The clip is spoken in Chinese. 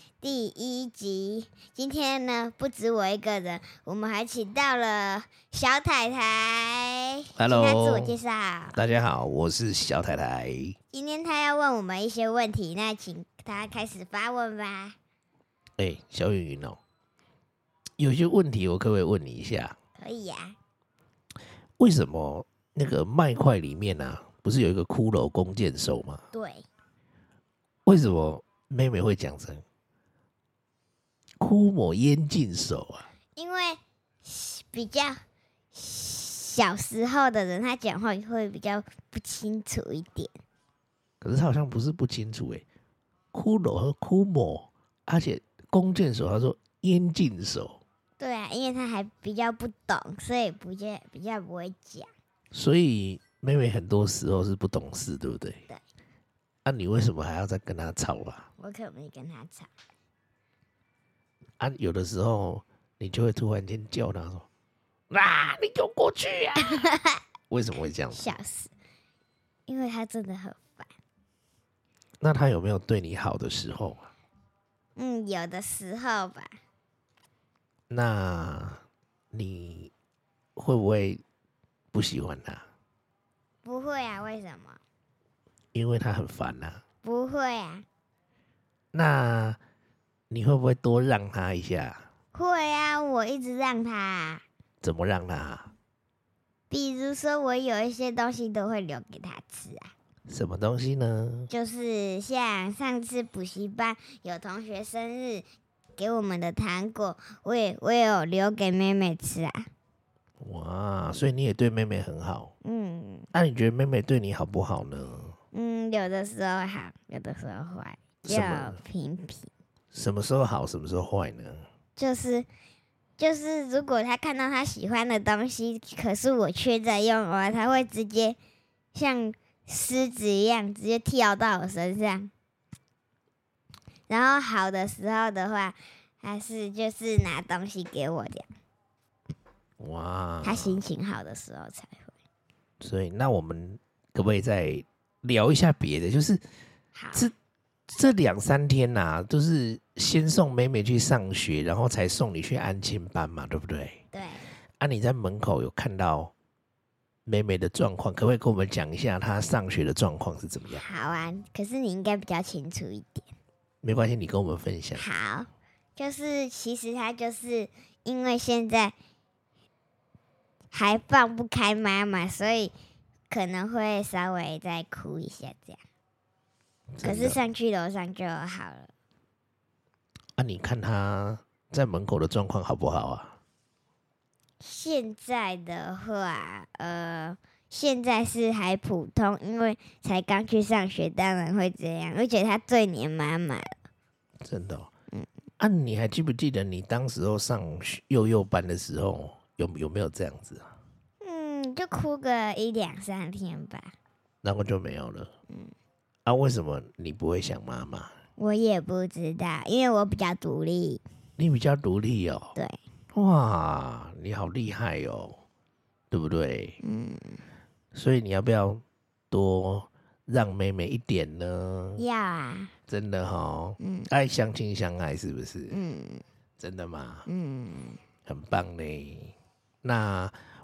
第一集。今天呢，不止我一个人，我们还请到了小太太。 Hello 请她自我介绍。大家好，我是小太太。今天她要问我们一些问题，那请她开始发问吧。哎、小云云哦，有些问题我可不可以问你一下？可以啊呀、为什么那个麦块里面啊，不是有一个骷髅弓箭手吗？对，为什么妹妹会讲成枯抹烟尽手啊？因为比较小时候的人，他讲话会比较不清楚一点。可是她好像不是不清楚哎、骷髅和枯抹，而且弓箭手她说烟尽手，对啊，因为他还比较不懂，所以不见比较不会讲。所以妹妹很多时候是不懂事，对不对？对。那、你为什么还要再跟她吵啊啦、我可没跟他吵。啊，有的时候你就会突然间叫他说：“啊，你给我过去啊！”为什么会这样子？笑死，因为他真的很烦。那他有没有对你好的时候啊？嗯，有的时候吧，那你会不会不喜欢他？不会啊，为什么？因为他很烦啊。不会啊，那你会不会多让他一下？会啊，我一直让他啊、怎么让他啊？比如说我有一些东西都会留给他吃啊，什么东西呢？就是像上次补习班有同学生日给我们的糖果，我也我也有留给妹妹吃啊。哇，所以你也对妹妹很好。嗯那、你觉得妹妹对你好不好呢？嗯，有的时候好，有的时候坏。什么要平平，什么时候好，什么时候坏呢？就是就是，如果他看到他喜欢的东西，可是我却在用的话，他会直接像狮子一样直接跳到我身上。然后好的时候的话，他是就是拿东西给我的，哇，他心情好的时候才会所以，那我们可不可以再聊一下别的？就是好。这这两三天呐、都是先送妹妹去上学，然后才送你去安亲班嘛，对不对？对，啊，你在门口有看到妹妹的状况，可不可以跟我们讲一下她上学的状况是怎么样？好啊。可是你应该比较清楚一点。没关系，你跟我们分享。好，就是其实他就是因为现在还放不开妈妈，所以可能会稍微再哭一下这样。可真的是上去楼上就好了，啊，你看她在门口的状况好不好啊？现在的话，呃，现在是还普通，因为才刚去上学，当然会这样。而且他最黏妈妈了，真的、哦，嗯啊，你还记不记得你当时候上学幼幼班的时候，有有没有这样子啊？嗯，就哭个一两三天吧。然后就没有了。嗯，啊，为什么你不会想妈妈？我也不知道，因为我比较独立。你比较独立哦。对。哇，你好厉害哦，对不对？嗯。所以你要不要多让妹妹一点呢？要啊，真的哦，嗯爱相亲相爱是不是？嗯。真的吗？嗯，很棒嘞。那